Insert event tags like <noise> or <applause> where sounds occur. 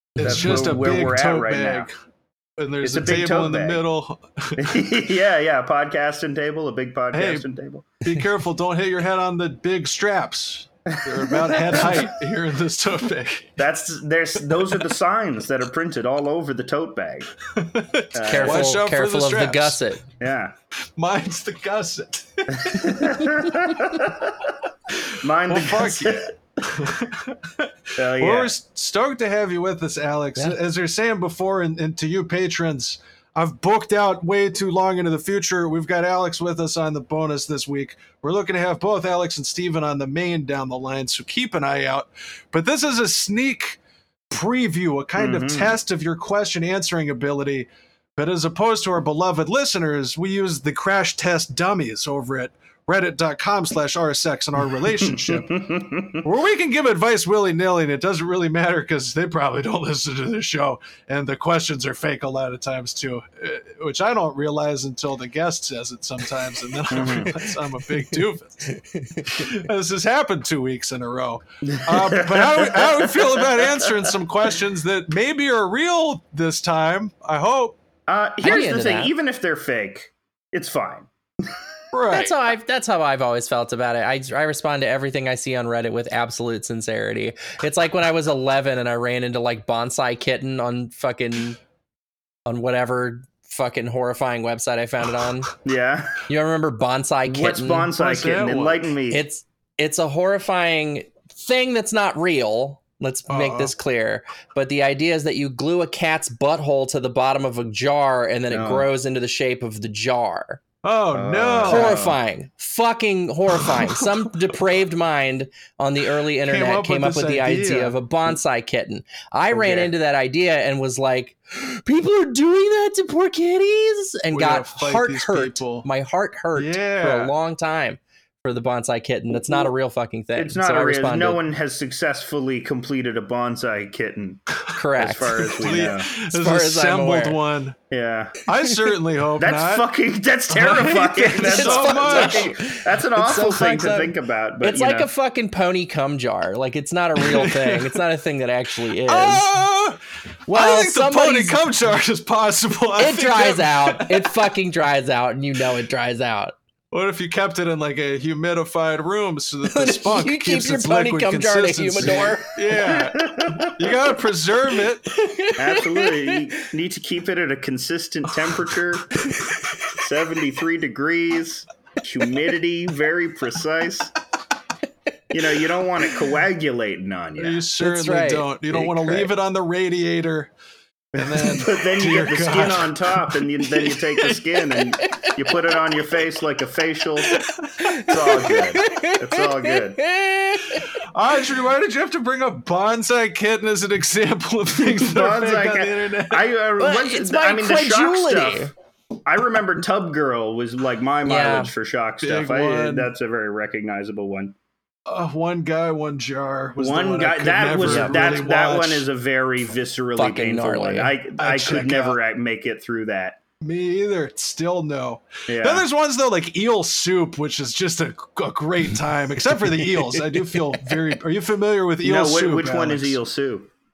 It's That's just where- a where big we're at tote right bag. And there's It's a, a big table tote in the bag. middle. <laughs> yeah, yeah. Podcasting table, a big podcasting table. Be careful, don't hit your head on the big straps. They're about head height here in this tote bag. That's there's those are the signs that are printed all over the tote <laughs> bag. Uh, Watch careful, out for careful the of the straps. gusset. Yeah. <laughs> Mine's the gusset. Mind Well, the fuck guns. yeah. <laughs> Hell Well, yeah. we're stoked to have you with us, Alex. Yeah. As we are saying before, and, and to you patrons, I've booked out way too long into the future. We've got Alex with us on the bonus this week. We're looking to have both Alex and Steven on the main down the line, so keep an eye out. But this is a sneak preview, a kind of Mhm. test of your question answering ability. But as opposed to our beloved listeners, we use the crash test dummies over at reddit.com slash rsex and our relationship where we can give advice willy nilly, and it doesn't really matter because they probably don't <laughs> listen to the show, and the questions are fake a lot of times too, uh, which I don't realize until the guest says it sometimes, and then I realize I'm a big doofus. this has happened two weeks in a row. Uh, but how do- how do we feel about answering some questions that maybe are real this time? I hope. uh, here's into the thing: that. even if they're fake, it's fine. Right. That's how I've that's how I've always felt about it. I, I respond to everything I see on Reddit with absolute sincerity. It's like when I was 11 and I ran into like bonsai kitten on fucking on whatever fucking horrifying website I found it on. Yeah. You remember bonsai kitten? What's bonsai What's kitten? that one? Enlighten me. It's it's a horrifying thing that's not real. Let's make Uh-uh. Uh-huh. this clear. But the idea is that you glue a cat's butthole to the bottom of a jar and then No. it grows into the shape of the jar. oh <laughs> Uh, no! horrifying. Fucking <laughs> horrifying. Some depraved mind on the early internet came up up, with with, this the idea. idea. of a bonsai kitten. I ran Okay. into that idea and was like, people are doing that to poor kitties and We gotta got fight heart these hurt. people. My heart hurt for a Yeah. long time for the bonsai kitten. That's not a real fucking thing. It's not so I a real. responded, No one has successfully completed a bonsai kitten, correct. as far as we <laughs> Please. know. This far as I'm assembled aware. one. Yeah, <laughs> I certainly hope that's not. fucking. <laughs> That's terrifying. That's so fucking- much. That's an It's so awful thing fucked to up. think about. But it's you like know. a fucking pony cum jar. Like it's not a real thing. it's not a thing that actually <laughs> is. Oh, Ah! Uh, well, I think the pony somebody's- cum chart is possible. I it think dries that- out. It fucking dries out, and you know it dries out. <laughs> What if you kept it in like a humidified room so that the if spunk <laughs> you keep keeps your its pony liquid cum jar in a consistency? humidor? <laughs> Yeah, you gotta preserve <laughs> it. Absolutely. You need to keep it at a consistent <laughs> temperature 73 degrees, humidity, very precise. You know, you don't want it coagulating on you. You certainly right. don't. You don't want to Correct. leave it on the radiator, and <laughs> then But then you Dear get the God. skin on top, and you, then you take the skin and you put it on your face like a facial. It's all good. It's Oh, all good. Audrey, why did you have to bring up bonsai kitten as an example of things that are Bonsai fake on cat- the internet? I, uh, But once- it's my I mean, the shock credulity. stuff. I remember Tub Girl was like my mileage for shock Big stuff. I, one. that's a very recognizable one. Uh, one guy, one jar. Was the one one I guy could that was never that really that watch. one is a very viscerally Fucking painful gnarly. one. I I'd I, check could never act- make it through that. me either. Still no. Then Yeah. there's ones though like eel soup, which is just a, a great time, <laughs> except for the eels. I do feel very. Are you familiar with eel no, what, soup? which one is Alex? eel soup?